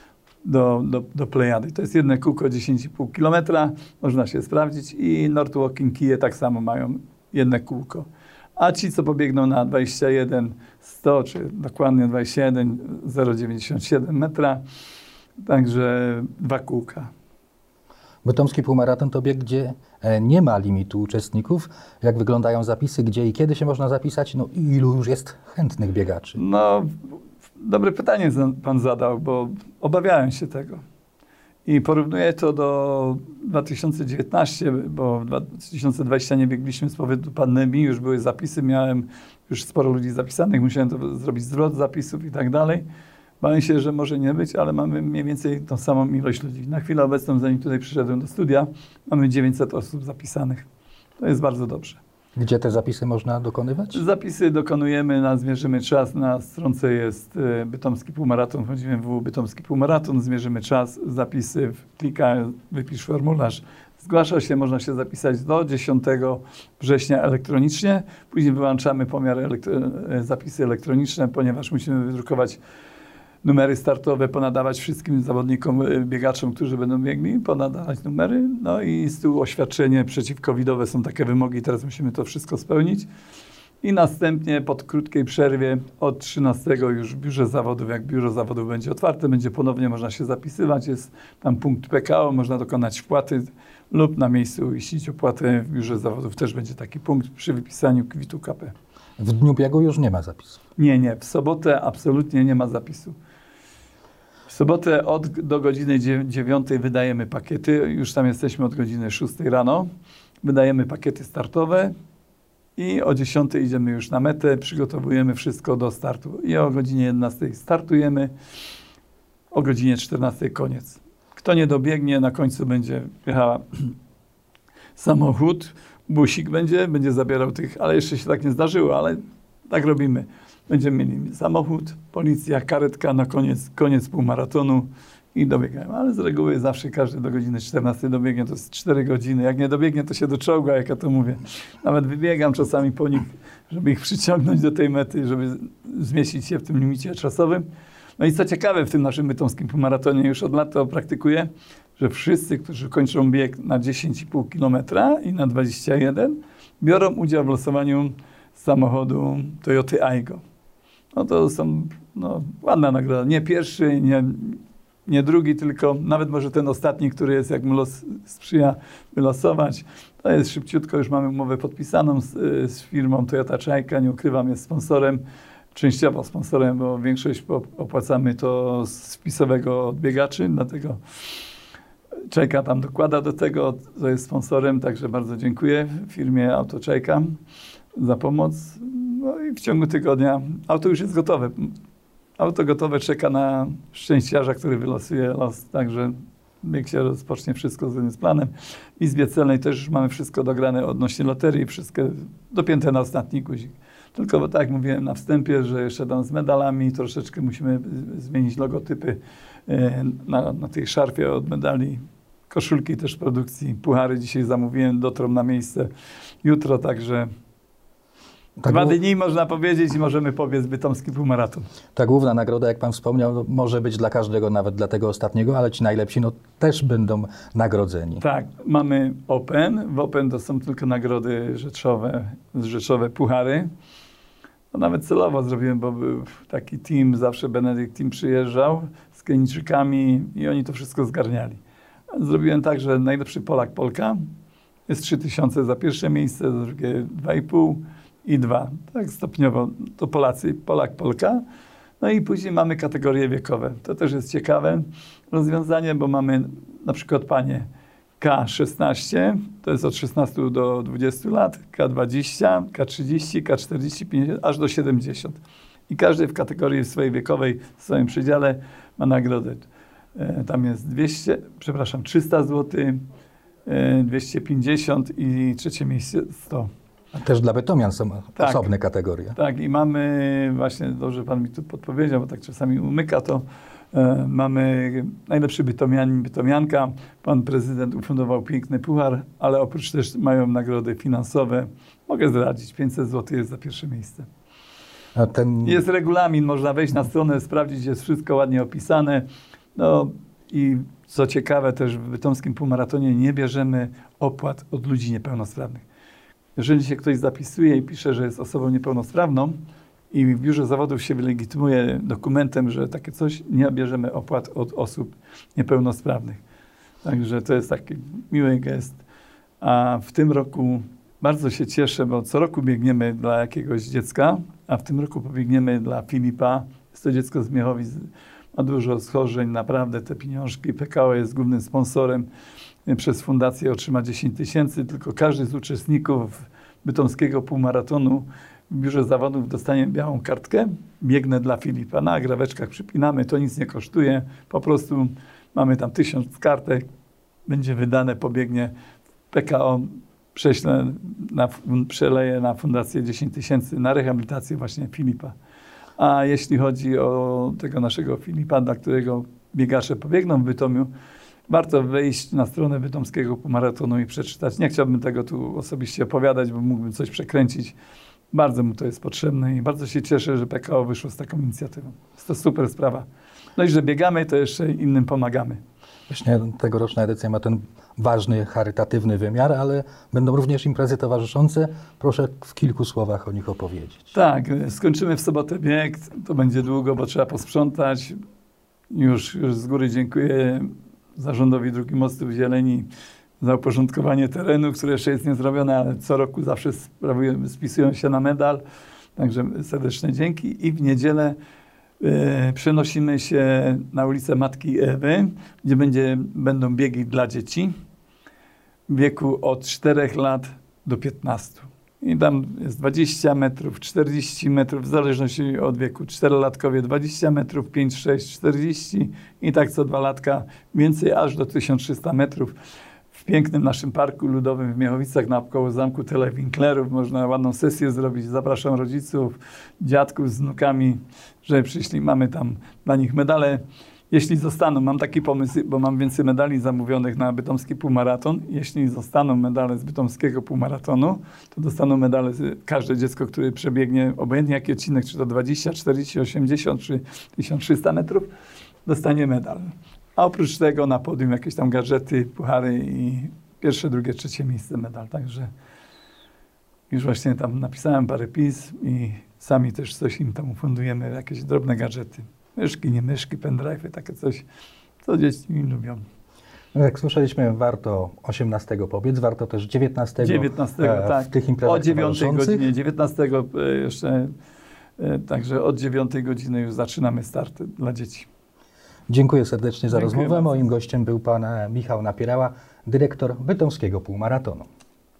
do, do, do Plejady. To jest jedno kółko 10,5 km, można się sprawdzić i Northwalking Kije tak samo mają jedno kółko. A ci, co pobiegną na 21 100, czy dokładnie 21 097 metra, także dwa kółka. Bytomski półmaraton to bieg, gdzie e, nie ma limitu uczestników. Jak wyglądają zapisy, gdzie i kiedy się można zapisać? No ilu już jest chętnych biegaczy? No, dobre pytanie pan zadał, bo obawiałem się tego. I porównuję to do 2019, bo w 2020 nie biegliśmy z powodu pandemii, już były zapisy, miałem już sporo ludzi zapisanych, musiałem to zrobić zwrot zapisów i tak dalej. Bałem się, że może nie być, ale mamy mniej więcej tą samą ilość ludzi. Na chwilę obecną, zanim tutaj przyszedłem do studia, mamy 900 osób zapisanych. To jest bardzo dobrze. Gdzie te zapisy można dokonywać? Zapisy dokonujemy na Zmierzymy Czas. Na stronce jest y, Bytomski Półmaraton. Wchodzimy w Bytomski Półmaraton, zmierzymy czas, zapisy, klika, wypisz formularz. Zgłasza się, można się zapisać do 10 września elektronicznie. Później wyłączamy pomiar elektro zapisy elektroniczne, ponieważ musimy wydrukować numery startowe ponadawać wszystkim zawodnikom, y, biegaczom, którzy będą biegli, ponadawać numery. No i z tyłu oświadczenie przeciwcovidowe są takie wymogi, teraz musimy to wszystko spełnić. I następnie po krótkiej przerwie od 13 już w biurze zawodów, jak biuro zawodów będzie otwarte, będzie ponownie można się zapisywać. Jest tam punkt PKO, można dokonać wpłaty lub na miejscu uiścić opłatę w biurze zawodów. Też będzie taki punkt przy wypisaniu kwitu KP. W dniu biegu już nie ma zapisu. Nie, nie. W sobotę absolutnie nie ma zapisu. W sobotę od do godziny 9 wydajemy pakiety. Już tam jesteśmy od godziny 6 rano. Wydajemy pakiety startowe i o 10 idziemy już na metę. Przygotowujemy wszystko do startu. I o godzinie 11 startujemy. O godzinie 14 koniec. Kto nie dobiegnie, na końcu będzie jechała samochód, busik będzie, będzie zabierał tych, ale jeszcze się tak nie zdarzyło, ale tak robimy. Będziemy mieli samochód, policja, karetka na koniec, koniec półmaratonu i dobiegają. Ale z reguły zawsze każdy do godziny 14 dobiegnie, to jest 4 godziny. Jak nie dobiegnie, to się doczołga, jak ja to mówię. Nawet wybiegam czasami po nich, żeby ich przyciągnąć do tej mety, żeby zmieścić się w tym limicie czasowym. No i co ciekawe, w tym naszym mytomskim półmaratonie już od lat to praktykuję, że wszyscy, którzy kończą bieg na 10,5 km i na 21, biorą udział w losowaniu samochodu Toyota Aygo. No to są no, ładna nagroda. Nie pierwszy, nie, nie drugi, tylko nawet może ten ostatni, który jest, jak mu los sprzyja wylosować. To jest szybciutko, już mamy umowę podpisaną z, z firmą Toyota Czajka, nie ukrywam, jest sponsorem częściowo sponsorem, bo większość opłacamy to z wpisowego odbiegaczy, dlatego Czajka tam dokłada do tego, to jest sponsorem, także bardzo dziękuję firmie Autoczajka za pomoc. W ciągu tygodnia auto już jest gotowe. Auto gotowe czeka na szczęściarza, który wylosuje los, także bieg się rozpocznie wszystko zgodnie z planem. W Izbie Celnej też już mamy wszystko dograne odnośnie loterii, wszystko dopięte na ostatni guzik. Tylko tak jak mówiłem na wstępie, że jeszcze tam z medalami troszeczkę musimy zmienić logotypy e, na, na tej szarfie od medali. Koszulki też produkcji, puchary dzisiaj zamówiłem, dotrą na miejsce jutro, także tak Dwa dni można powiedzieć i możemy powiedz Bytomski półmaraton. Ta główna nagroda, jak Pan wspomniał, może być dla każdego, nawet dla tego ostatniego, ale ci najlepsi no, też będą nagrodzeni. Tak, mamy Open. W Open to są tylko nagrody rzeczowe, rzeczowe puchary. No, nawet celowo zrobiłem, bo był taki team, zawsze Benedykt team przyjeżdżał z Kenijczykami i oni to wszystko zgarniali. Zrobiłem tak, że najlepszy Polak, Polka jest 3000 za pierwsze miejsce, za drugie 2,5 i 2. Tak stopniowo to Polacy, Polak, Polka. No i później mamy kategorie wiekowe. To też jest ciekawe rozwiązanie, bo mamy na przykład panie K16, to jest od 16 do 20 lat, K20, K30, K40, 50, aż do 70. I każdy w kategorii swojej wiekowej, w swoim przedziale ma nagrodę. E, tam jest 200, przepraszam, 300 zł, 250 i trzecie miejsce 100. A też dla Bytomian są tak, osobne kategorie. Tak, i mamy, właśnie dobrze Pan mi tu podpowiedział, bo tak czasami umyka to, e, mamy najlepszy Bytomianin, Bytomianka. Pan prezydent ufundował piękny puchar, ale oprócz też mają nagrody finansowe. Mogę zdradzić, 500 zł jest za pierwsze miejsce. Ten... Jest regulamin, można wejść na stronę, sprawdzić, jest wszystko ładnie opisane. No i co ciekawe też w bytomskim półmaratonie nie bierzemy opłat od ludzi niepełnosprawnych. Jeżeli się ktoś zapisuje i pisze, że jest osobą niepełnosprawną i w biurze zawodów się wylegitymuje dokumentem, że takie coś, nie bierzemy opłat od osób niepełnosprawnych. Także to jest taki miły gest. A w tym roku bardzo się cieszę, bo co roku biegniemy dla jakiegoś dziecka, a w tym roku pobiegniemy dla Filipa. Jest to dziecko z Miechowic, ma dużo schorzeń, naprawdę te pieniążki. PKO jest głównym sponsorem przez fundację otrzyma 10 tysięcy, tylko każdy z uczestników bytomskiego półmaratonu w biurze zawodów dostanie białą kartkę. Biegnę dla Filipa. Na graweczkach przypinamy, to nic nie kosztuje. Po prostu mamy tam tysiąc kartek, będzie wydane, pobiegnie PKO, prześlę na, przeleję na fundację 10 tysięcy na rehabilitację właśnie Filipa. A jeśli chodzi o tego naszego Filipa, dla którego biegacze pobiegną w Bytomiu, warto wejść na stronę Bytomskiego Półmaratonu i przeczytać. Nie chciałbym tego tu osobiście opowiadać, bo mógłbym coś przekręcić. Bardzo mu to jest potrzebne i bardzo się cieszę, że PKO wyszło z taką inicjatywą. Jest to super sprawa. No i że biegamy, to jeszcze innym pomagamy. Właśnie tegoroczna edycja ma ten ważny, charytatywny wymiar, ale będą również imprezy towarzyszące. Proszę w kilku słowach o nich opowiedzieć. Tak, skończymy w sobotę bieg. To będzie długo, bo trzeba posprzątać. Już, już z góry dziękuję zarządowi Dróg i Mostów Zieleni za uporządkowanie terenu, które jeszcze jest niezrobione, ale co roku zawsze spisują się na medal. Także serdeczne dzięki. I w niedzielę e, przenosimy się na ulicę Matki Ewy, gdzie będzie, będą biegi dla dzieci w wieku od 4 lat do 15. I tam jest 20 metrów, 40 metrów, w zależności od wieku. 4-latkowie 20 metrów, 5, 6, 40 i tak co dwa latka więcej, aż do 1300 metrów. W pięknym naszym parku ludowym w Miechowicach naokoło zamku Telewinklerów można ładną sesję zrobić. Zapraszam rodziców, dziadków z wnukami, że przyszli. Mamy tam dla nich medale. Jeśli zostaną, mam taki pomysł, bo mam więcej medali zamówionych na bytomski półmaraton. Jeśli zostaną medale z bytomskiego półmaratonu, to dostaną medale każde dziecko, które przebiegnie, obojętnie jaki odcinek, czy to 20, 40, 80, czy 1300 metrów, dostanie medal. A oprócz tego na podium jakieś tam gadżety, puchary i pierwsze, drugie, trzecie miejsce medal. Także już właśnie tam napisałem parę pism i sami też coś im tam fundujemy, jakieś drobne gadżety. Myszki, nie myszki, pendrive'y, takie coś, co dzieci lubią. No, Jak słyszeliśmy, warto 18 pobiec, warto też 19, 19, e, tak. w tych imprezach O 9 towarzyszących. godzinie, 19 e, jeszcze, e, także od 9 godziny już zaczynamy start dla dzieci. Dziękuję serdecznie za Dziękuję rozmowę. bardzo. Moim gościem był pan e, Michał Napierała, dyrektor Bytomskiego Półmaratonu.